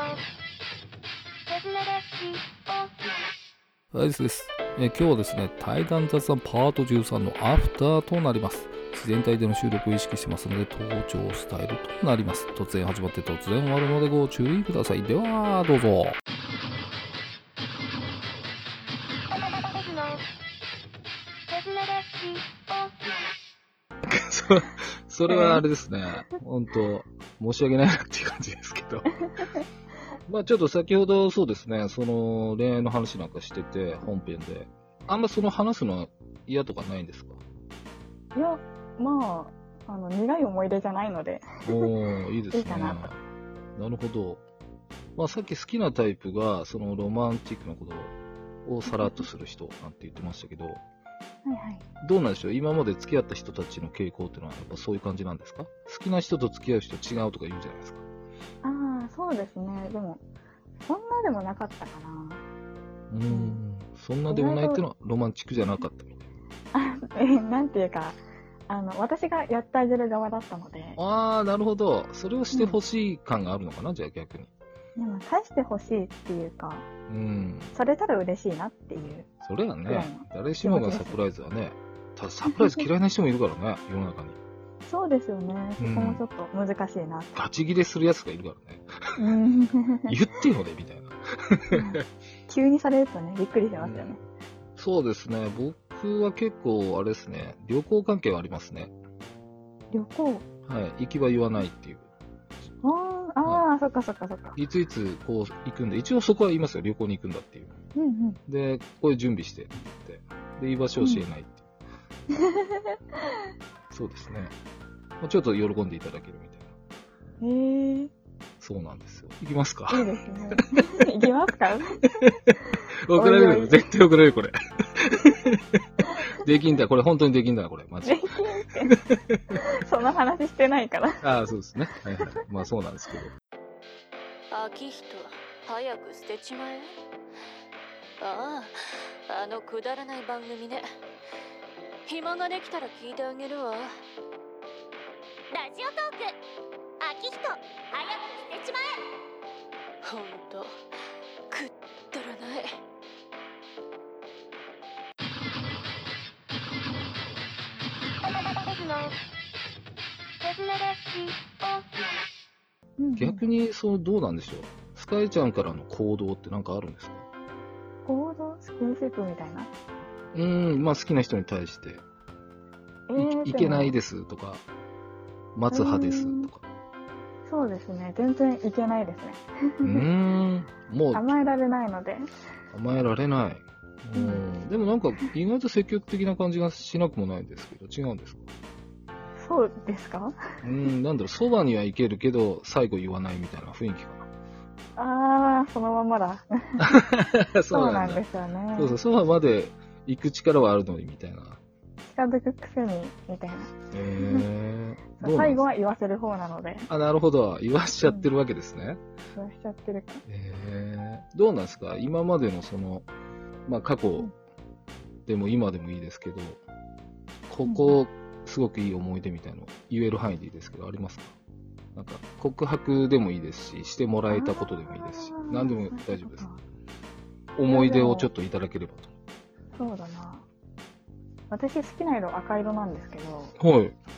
品ラジ大スです、えー今日はですね対談雑談パート13のアフターとなります自然体での収録を意識してますので登場スタイルとなります突然始まって突然終わるのでご注意くださいではどうぞオオスの手品ラジそそれはあれですね、本当、申し訳ないなっていう感じですけ ど、まあちょっと先ほどそうですね、その恋愛の話なんかしてて、本編で、あんまその話すのは嫌とかないんですかいや、まあ、あの、苦い思い出じゃないので。おおいいですね。いいかなとなるほど。まあさっき好きなタイプが、そのロマンチックなことをさらっとする人なんて言ってましたけど、はいはい。どうなんでしょう今まで付き合った人たちの傾向っていうのはやっぱそういう感じなんですか好きな人と付き合う人違うとか言うじゃないですか。ああ、そうですね。でも、そんなでもなかったかな。う ーんそんなでもないってのはロマンチックじゃなかったみたいえ、なんていうか、あの、私がやってあげる側だったので、な。ああー、なるほど。それをしてほしい感があるのかな、じゃあ逆に。でも、返してほしいっていうか、うん。それたら嬉しいなっていう。それはね、うん誰しもがサプライズはね、たサプライズ嫌いな人もいるからね、世の中に。そうですよね。そこもちょっと難しいな。ガチ切れするやつがいるから ね。うん。言ってよね、みたいな。急にされるとね、びっくりしますようねん。そうですね、僕は結構、あれですね、旅行関係はありますね。旅行。はい。行きは言わないっていう。ああ、ああ、そっかそっかそっか。いついつこう行くんで、一応そこは言いますよ、旅行に行くんだっていう。うんうん。で、ここで準備してって言って、で、居場所を教えないって いう。そうですね。まあちょっと喜んでいただけるみたいな。ええそうなんですよ。行きますかいいですね。 いきますか 送られおいおる。い絶対送られる、これ。 できんだ、これ本当にできんだ、これ。マジ税。金って、 その話してないから。ああ、そうですね。はいはい。まあそうなんですけど。秋人早く捨てちまえあああのくだらない番組ね暇ができたら聞いてあげるわオトーク秋人早く捨てちまえほんとくったらないオオスの手品ラジ逆に、その、どうなんでしょう。スカイちゃんからの行動ってなんかあるんですか合同スキンシップみたいな。うーん、まあ好きな人に対して、えいいけないでですとか、待つ派ですとか。も。そうですね。全然いけないですね。うーん、もう甘えられないので。甘えられない。ううんん、でもなんか意外と積極的な感じがしなくもないんですけど、違うんですかそうですかうん、なんだろう、そばには行けるけど、最後言わないみたいな雰囲気か あー、そのまんまだ。な。。そうなんですすよね。そうそう、そばまで行く力はあるのにみたいな。近づくくせに、みたいな。へえどうなん最です後かは言わせる方なので、あ、なるほど。言わしちゃってるわけですね。言わしちゃってるか。へえどうなんですか今までのその、まあ過去でも今でもいいですけど、ここ、すごくいい思い出みたいなの言える範囲でいいですけど、ありますかなんか、告白でもいいですし、してもらえたことでもいいですしあ、ー何でも大丈夫ですそ。うか思い出をちょっといただければそうだな。私好きな色赤色なんですけど、と。はい。